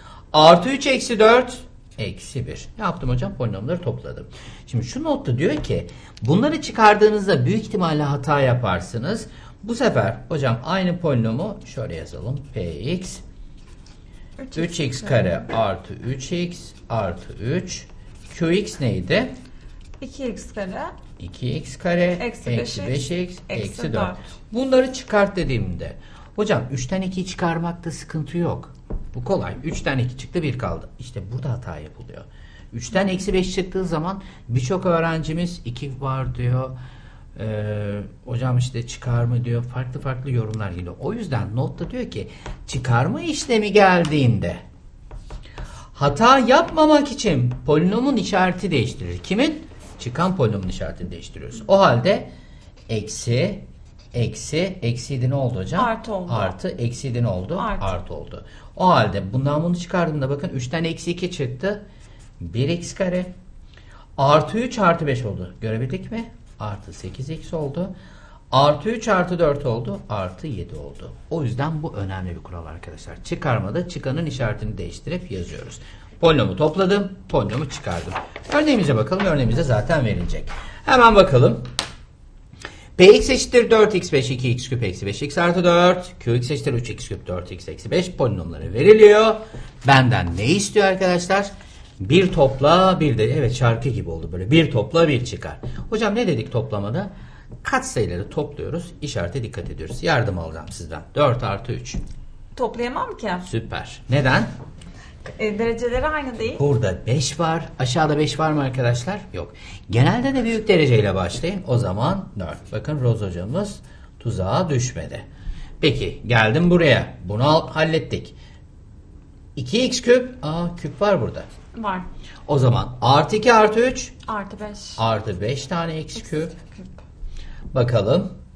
artı 3 eksi 4 eksi 1. Ne yaptım hocam? Polinomları topladım. Şimdi şu notta diyor ki bunları çıkardığınızda büyük ihtimalle hata yaparsınız. Bu sefer hocam aynı polinomu şöyle yazalım. px 3x kare artı 3x artı 3 qx neydi? 2x kare. 2x kare Eksi eksi 5x, 5x eksi eksi 4. 4. Bunları çıkart dediğimde hocam 3'ten 2'yi çıkarmakta sıkıntı yok. Bu kolay. 3'ten 2 çıktı 1 kaldı. İşte burada hata yapılıyor. 3'ten eksi 5 çıktığı zaman birçok öğrencimiz 2 var diyor. Ee, hocam işte çıkarma diyor. Farklı farklı yorumlar geliyor. O yüzden notta diyor ki çıkarma işlemi geldiğinde Hata yapmamak için polinomun işareti değiştirir. Kimin? Çıkan polinomun işaretini değiştiriyoruz. O halde eksi, eksi, eksiydi ne oldu hocam? Artı oldu. Artı, eksiydi ne oldu? Artı. oldu. O halde bundan bunu çıkardığımda bakın 3'ten eksi 2 çıktı. 1x kare. Artı 3 artı 5 oldu. Görebildik mi? Artı 8x oldu. Artı 3 artı 4 oldu. Artı 7 oldu. O yüzden bu önemli bir kural arkadaşlar. Çıkarmada çıkanın işaretini değiştirip yazıyoruz. Polinomu topladım. Polinomu çıkardım. Örneğimize bakalım. Örneğimize zaten verilecek. Hemen bakalım. Px eşittir 4x 5 2x küp eksi 5x artı 4. Qx eşittir 3x küp 4x eksi 5 polinomları veriliyor. Benden ne istiyor arkadaşlar? Bir topla bir de evet şarkı gibi oldu böyle. Bir topla bir çıkar. Hocam ne dedik toplamada? Katsayıları topluyoruz. işarete dikkat ediyoruz. Yardım alacağım sizden. 4 artı 3. Toplayamam ki. Süper. Neden? E, dereceleri aynı değil. Burada 5 var. Aşağıda 5 var mı arkadaşlar? Yok. Genelde de büyük dereceyle başlayın. O zaman 4. Bakın Roz hocamız tuzağa düşmedi. Peki geldim buraya. Bunu al- hallettik. 2x küp. Aa küp var burada. Var. O zaman artı 2 artı 3 Artı 5. artı 5 tane x küp. Bakalım.